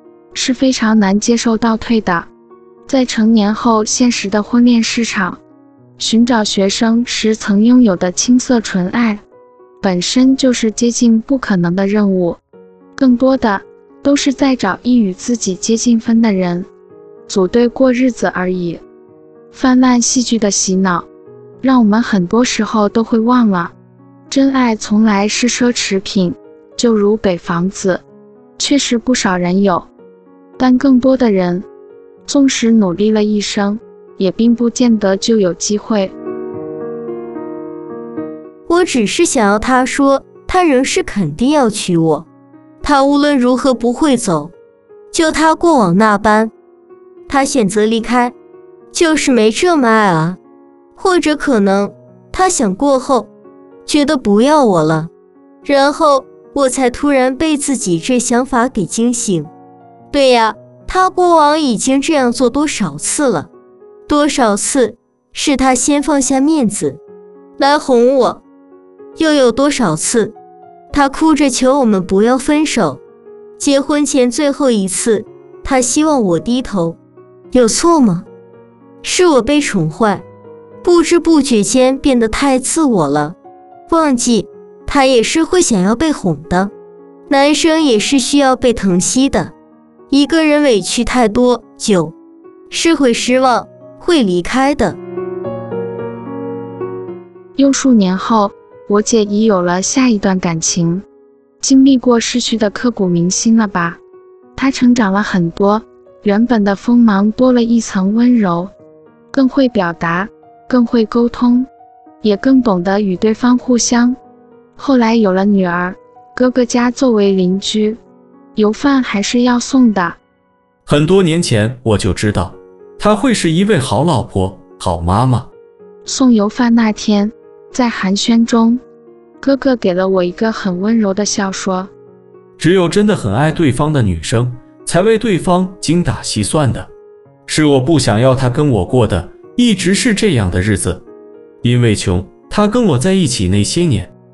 是非常难接受倒退的。在成年后现实的婚恋市场，寻找学生时曾拥有的青涩纯爱，本身就是接近不可能的任务。更多的都是在找一与自己接近分的人，组队过日子而已。泛滥戏剧的洗脑，让我们很多时候都会忘了，真爱从来是奢侈品。就如北房子，确实不少人有，但更多的人，纵使努力了一生，也并不见得就有机会。我只是想要他说，他仍是肯定要娶我，他无论如何不会走，就他过往那般。他选择离开，就是没这么爱啊，或者可能他想过后，觉得不要我了，然后。我才突然被自己这想法给惊醒。对呀，他过往已经这样做多少次了？多少次是他先放下面子来哄我？又有多少次他哭着求我们不要分手？结婚前最后一次，他希望我低头，有错吗？是我被宠坏，不知不觉间变得太自我了，忘记。他也是会想要被哄的，男生也是需要被疼惜的。一个人委屈太多久，是会失望，会离开的。又数年后，我姐已有了下一段感情，经历过失去的刻骨铭心了吧？她成长了很多，原本的锋芒多了一层温柔，更会表达，更会沟通，也更懂得与对方互相。后来有了女儿，哥哥家作为邻居，油饭还是要送的。很多年前我就知道，她会是一位好老婆、好妈妈。送油饭那天，在寒暄中，哥哥给了我一个很温柔的笑，说：“只有真的很爱对方的女生，才为对方精打细算的。是我不想要她跟我过的，一直是这样的日子，因为穷，她跟我在一起那些年。”